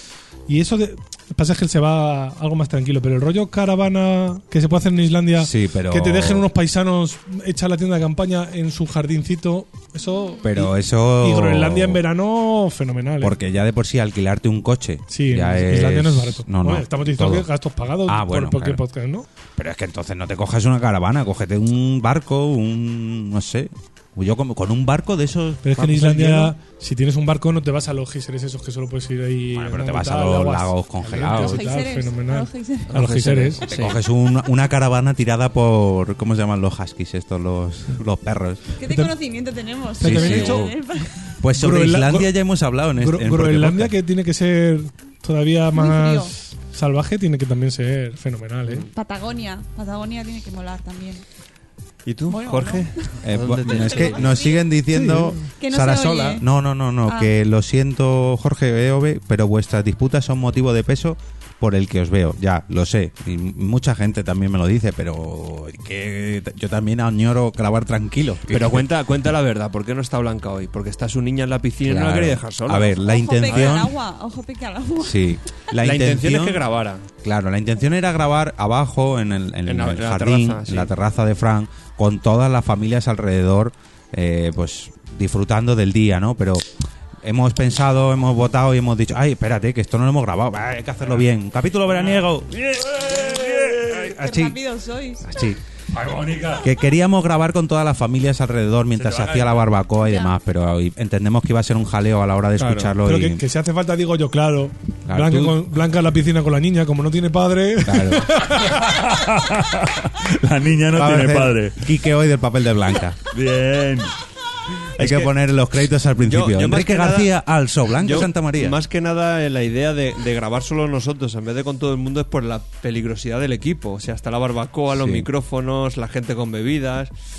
Y eso de. El pasaje se va algo más tranquilo, pero el rollo caravana que se puede hacer en Islandia, Sí, pero- que te dejen unos paisanos echar la tienda de campaña en su jardincito, eso. Pero y- eso- Y Groenlandia en verano, fenomenal. ¿eh? Porque ya de por sí alquilarte un coche. Sí, ya en es... Islandia no es barato. No, no. Bueno, estamos diciendo todo. que gastos pagados Ah, por- bueno, por, cualquier claro. podcast, ¿no? Pero es que entonces no te cojas una caravana, cógete un barco, un. no sé. Yo con, con un barco de esos. Pero es que en vamos al Islandia, hielo. si tienes un barco, no te vas a los geysers esos que solo puedes ir ahí. Bueno, pero andando te vas y a tal, los aguas lagos calientes, congelados. A los tal, geiseres, Fenomenal. a los geiseres. A los geiseres. Te Sí. coges un- una caravana tirada por. ¿Cómo se llaman los huskies estos? Los, los perros. ¿Qué de conocimiento tenemos? Sí, también he hecho- Pues sobre Groenla- Islandia ya hemos hablado en Gro- este. en Groenlandia, Porque que tiene que ser todavía Muy más salvaje, tiene que también ser fenomenal, ¿eh? Patagonia. Patagonia tiene que molar también. ¿Y tú, Bueno, Jorge? Podcast. Eh, ¿A bu- dónde te- no, es que nos siguen diciendo Que no se Sara oye. Sola. No, no, no, no. Ah. Que lo siento, Jorge EOB, pero vuestras disputas son motivo de peso por el que os veo. Ya, lo sé. Y m- mucha gente también me lo dice, pero que t- yo también añoro clavar tranquilo. Pero cuenta, cuenta la verdad, ¿por qué no está Blanca hoy? Porque está su niña en la piscina y no la Claro. quería dejar sola. A ver, la Ojo, peque al intención. agua. Ojo, peque al agua. Sí. la, intención, es que grabara. Claro, la intención era grabar abajo en el, en En la- el en la jardín, terraza, sí. en la terraza de Frank, con todas las familias alrededor, eh, pues disfrutando del día, ¿no? Pero hemos pensado, hemos votado y hemos dicho, ay, espérate, que esto no lo hemos grabado, va, hay que hacerlo bien. Un capítulo veraniego. Qué Así, rápido sois. así. Ay, Mónica. Que queríamos grabar con todas las familias alrededor mientras Se te se va a hacía la caer. barbacoa y demás, pero hoy entendemos que iba a ser un jaleo a la hora de Claro, escucharlo. Pero y- que, que si hace falta, digo yo, claro. Claro, Blanca, tú- con- Blanca en la piscina con la niña, como no tiene padre. Claro. La niña no Va a tiene hacer padre. Quique hoy del papel de Blanca. Bien. Hay Es que, que- poner los créditos al principio. yo más Enrique que nada- García, Alzo Blanco, Yo, Santa María. Más que nada, eh, la idea de, de grabar solo nosotros en vez de con todo el mundo es por la peligrosidad del equipo. O sea, hasta la barbacoa, los Sí. micrófonos, la gente con bebidas.